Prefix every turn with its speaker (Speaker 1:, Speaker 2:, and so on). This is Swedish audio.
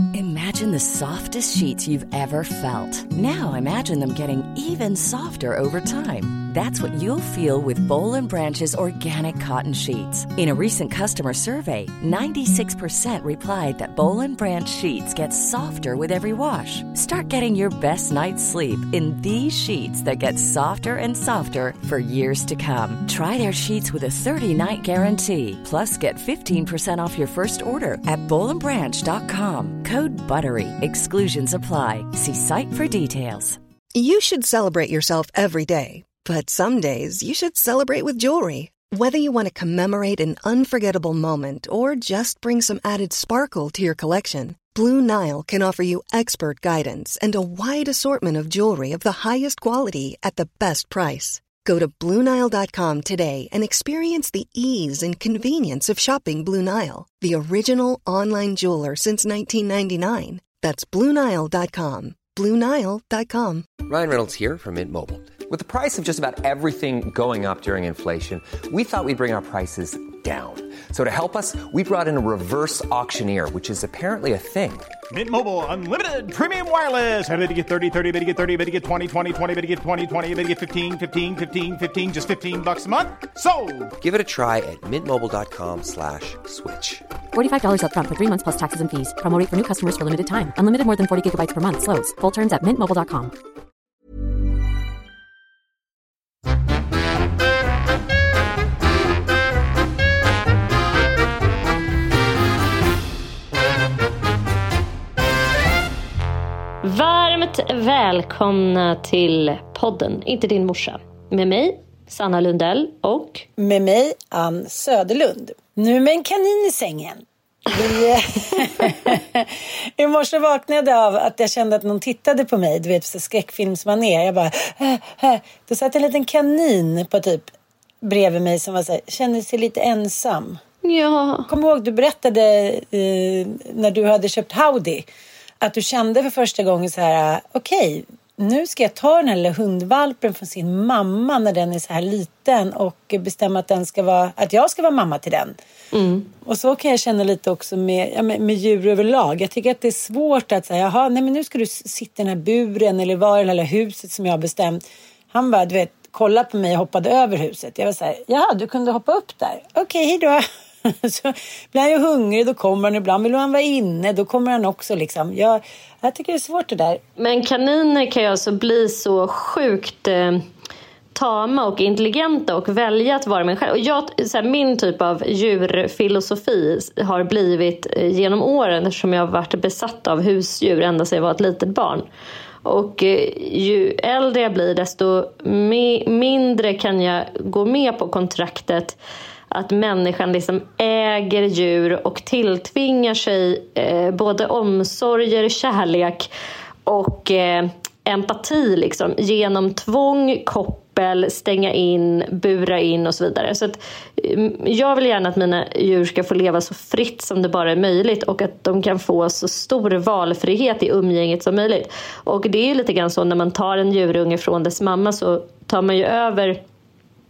Speaker 1: Imagine the softest sheets you've ever felt. Now imagine them getting even softer over time. That's what you'll feel with Bowl and Branch's organic cotton sheets. In a recent customer survey, 96% replied that Bowl and Branch sheets get softer with every wash. Start getting your best night's sleep in these sheets that get softer and softer for years to come. Try their sheets with a 30-night guarantee. Plus, get 15% off your first order at bowlandbranch.com. Code BUTTERY. Exclusions apply. See site for details.
Speaker 2: You should celebrate yourself every day, but some days you should celebrate with jewelry. Whether you want to commemorate an unforgettable moment or just bring some added sparkle to your collection, Blue Nile can offer you expert guidance and a wide assortment of jewelry of the highest quality at the best price. Go to BlueNile.com today and experience the ease and convenience of shopping Blue Nile, the original online jeweler since 1999. That's BlueNile.com. BlueNile.com.
Speaker 3: Ryan Reynolds here from Mint Mobile. With the price of just about everything going up during inflation, we thought we'd bring our prices down. So to help us, we brought in a reverse auctioneer, which is apparently a thing.
Speaker 4: Mint Mobile unlimited premium wireless. Have to get 30, 30, bit to get 30, bit to get 20, 20, 20, bit to get 20, 20, bit to get 15, 15, 15, 15 just 15 bucks a month. So,
Speaker 3: Give it a try at mintmobile.com slash switch.
Speaker 5: $45 upfront for three months plus taxes and fees. Promo rate for new customers for limited time. Unlimited more than 40 gigabytes per month. Slows. Full terms at mintmobile.com.
Speaker 6: Varmt välkomna till podden Inte din morsa. Med mig, Sanna Lundell och...
Speaker 7: Med mig, Ann Söderlund. Nu med en kanin i sängen. Vi, I morse vaknade jag av att jag kände att någon tittade på mig. Du vet, så skräckfilmsmanér. Jag bara... Då satt en liten kanin på typ bredvid mig som var så här, kände sig lite ensam.
Speaker 6: Ja.
Speaker 7: Kom ihåg, du berättade eh, när du hade köpt Howdy att du kände för första gången så här, okej, nu ska jag ta den här lilla hundvalpen från sin mamma när den är så här liten och bestämma att, den ska vara, att jag ska vara mamma till den. Och så kan jag känna lite också med, med, med djur överlag. Jag tycker att det är svårt att säga, jaha, nej men nu ska du sitta i den här buren eller vara i det här huset som jag har bestämt. Han bara, du vet, kolla på mig och hoppade över huset. Jag var så här, ja, du kunde hoppa upp där. Okej, hej då. så blir han ju hungrig, då kommer han. Ibland vill han vara inne, då kommer han också. Liksom. Jag, jag tycker det är svårt det där.
Speaker 6: Men kaniner kan ju alltså bli så sjukt eh, tama och intelligenta och välja att vara mig själv. Och jag, så här, min typ av djurfilosofi har blivit eh, genom åren eftersom jag har varit besatt av husdjur ända sedan jag var ett litet barn. Och eh, ju äldre jag blir desto mi- mindre kan jag gå med på kontraktet att människan liksom äger djur och tilltvingar sig eh, både omsorger, kärlek och eh, empati liksom, genom tvång, koppel, stänga in, bura in och så vidare. Så att, mm, jag vill gärna att mina djur ska få leva så fritt som det bara är möjligt och att de kan få så stor valfrihet i umgänget som möjligt. Och det är lite grann så när man tar en djurunge från dess mamma så tar man ju över